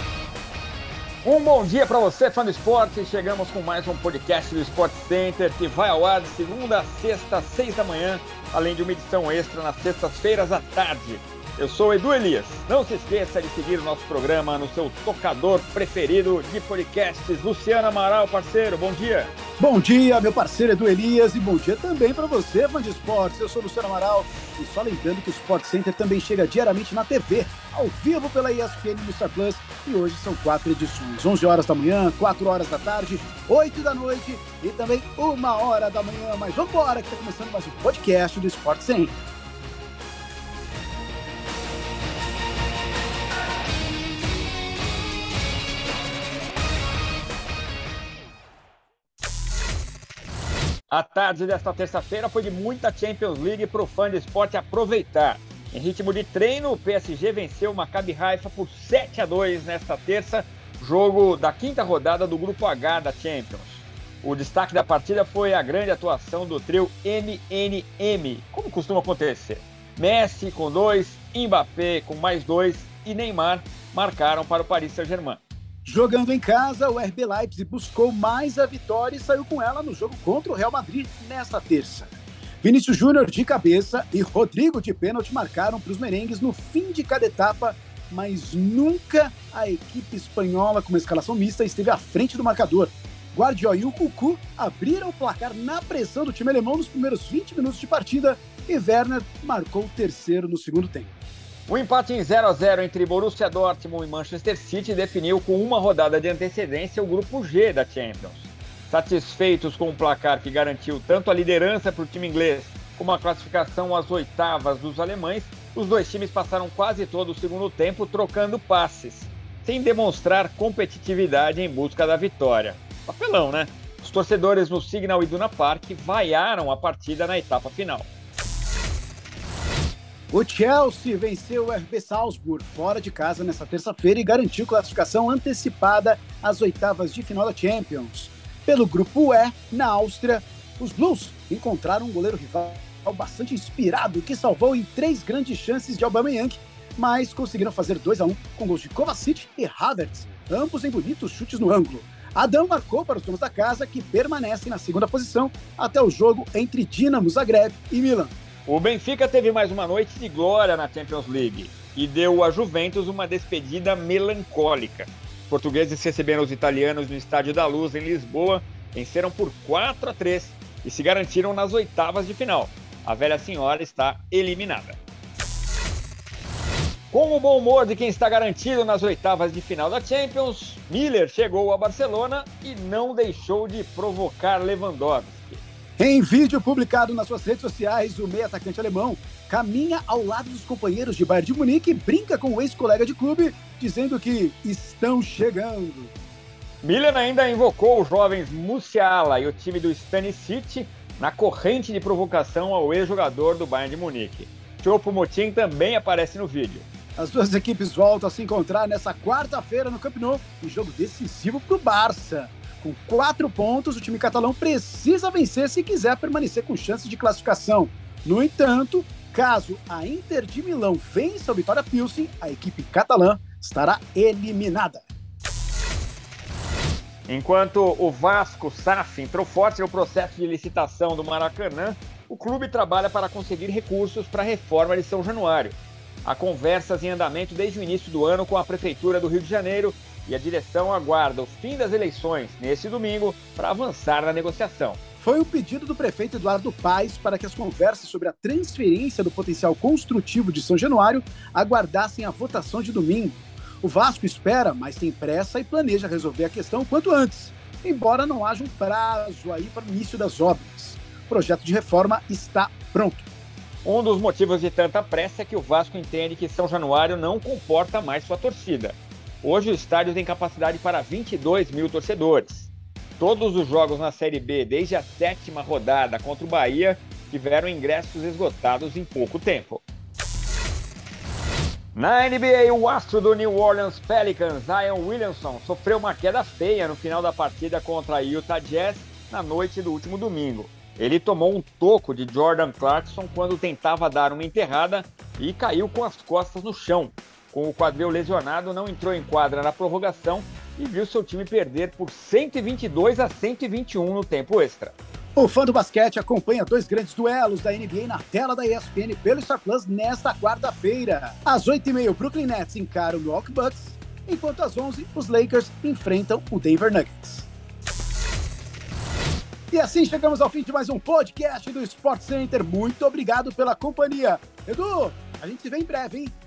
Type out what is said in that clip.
Um bom dia para você, fã do esporte. Chegamos com mais um podcast do Sport Center que vai ao ar de segunda a sexta, às seis da manhã, além de uma edição extra nas sextas-feiras à tarde. Eu sou Edu Elias. Não se esqueça de seguir o nosso programa no seu tocador preferido de podcasts. Luciano Amaral, parceiro, bom dia. Bom dia, meu parceiro Edu Elias, e bom dia também para você, fã de esportes. Eu sou Luciano Amaral e só lembrando que o Sport Center também chega diariamente na TV, ao vivo pela ESPN no Star Plus, e hoje são quatro edições: 11 horas da manhã, 4 horas da tarde, 8 da noite e também uma hora da manhã. Mas vamos embora que está começando mais um podcast do Sport Center. A tarde desta terça-feira foi de muita Champions League para o fã de esporte aproveitar. Em ritmo de treino, o PSG venceu o Maccabi Haifa por 7 a 2 nesta terça, jogo da quinta rodada do Grupo H da Champions. O destaque da partida foi a grande atuação do trio MNM, como costuma acontecer. Messi com dois, Mbappé com mais dois e Neymar marcaram para o Paris Saint-Germain. Jogando em casa, o RB Leipzig buscou mais a vitória e saiu com ela no jogo contra o Real Madrid nesta terça. Vinícius Júnior de cabeça e Rodrigo de pênalti marcaram para os merengues no fim de cada etapa, mas nunca a equipe espanhola com uma escalação mista esteve à frente do marcador. Guardiola e o Cucu abriram o placar na pressão do time alemão nos primeiros 20 minutos de partida e Werner marcou o terceiro no segundo tempo. O empate em 0 a 0 entre Borussia Dortmund e Manchester City definiu com uma rodada de antecedência o grupo G da Champions. Satisfeitos com o placar que garantiu tanto a liderança para o time inglês como a classificação às oitavas dos alemães, os dois times passaram quase todo o segundo tempo trocando passes, sem demonstrar competitividade em busca da vitória. Papelão, né? Os torcedores no Signal Iduna Park vaiaram a partida na etapa final. O Chelsea venceu o RB Salzburg fora de casa nesta terça-feira e garantiu classificação antecipada às oitavas de final da Champions. Pelo grupo E, na Áustria, os Blues encontraram um goleiro rival bastante inspirado que salvou em três grandes chances de Aubameyang, mas conseguiram fazer 2 a 1 com gols de Kovacic e Havertz, ambos em bonitos chutes no ângulo. Adão marcou para os donos da casa, que permanecem na segunda posição até o jogo entre Dinamo Zagreb e Milan. O Benfica teve mais uma noite de glória na Champions League e deu à Juventus uma despedida melancólica. Portugueses receberam os italianos no Estádio da Luz, em Lisboa, venceram por 4 a 3 e se garantiram nas oitavas de final. A velha senhora está eliminada. Com o bom humor de quem está garantido nas oitavas de final da Champions, Miller chegou a Barcelona e não deixou de provocar Lewandowski. Em vídeo publicado nas suas redes sociais, o meio atacante alemão caminha ao lado dos companheiros de Bayern de Munique e brinca com o ex-colega de clube, dizendo que estão chegando. Miller ainda invocou os jovens Musiala e o time do Stanisic na corrente de provocação ao ex-jogador do Bayern de Munique. Chopo Moting também aparece no vídeo. As duas equipes voltam a se encontrar nessa quarta-feira no Camp Nou, em jogo decisivo para o Barça. Com quatro pontos, o time catalão precisa vencer se quiser permanecer com chances de classificação. No entanto, caso a Inter de Milão vença o Vitória Pilsen, a equipe catalã estará eliminada. Enquanto o Vasco SAF entrou forte no processo de licitação do Maracanã, o clube trabalha para conseguir recursos para a reforma de São Januário. Há conversas em andamento desde o início do ano com a Prefeitura do Rio de Janeiro e a direção aguarda o fim das eleições neste domingo para avançar na negociação. Foi o pedido do prefeito Eduardo Paes para que as conversas sobre a transferência do potencial construtivo de São Januário aguardassem a votação de domingo. O Vasco espera, mas tem pressa e planeja resolver a questão quanto antes, embora não haja um prazo aí para o início das obras. O projeto de reforma está pronto. Um dos motivos de tanta pressa é que o Vasco entende que São Januário não comporta mais sua torcida. Hoje o estádio tem capacidade para 22 mil torcedores. Todos os jogos na Série B, desde a sétima rodada contra o Bahia, tiveram ingressos esgotados em pouco tempo. Na NBA, o astro do New Orleans Pelicans, Zion Williamson, sofreu uma queda feia no final da partida contra a Utah Jazz na noite do último domingo. Ele tomou um toco de Jordan Clarkson quando tentava dar uma enterrada e caiu com as costas no chão. Com o quadril lesionado, não entrou em quadra na prorrogação e viu seu time perder por 122 a 121 no tempo extra. O fã do basquete acompanha dois grandes duelos da NBA na tela da ESPN pelo Star Plus nesta quarta-feira. Às 8h30, o Brooklyn Nets encara o Milwaukee Bucks, enquanto às 11 os Lakers enfrentam o Denver Nuggets. E assim chegamos ao fim de mais um podcast do Sport Center. Muito obrigado pela companhia. Edu, a gente se vê em breve, hein?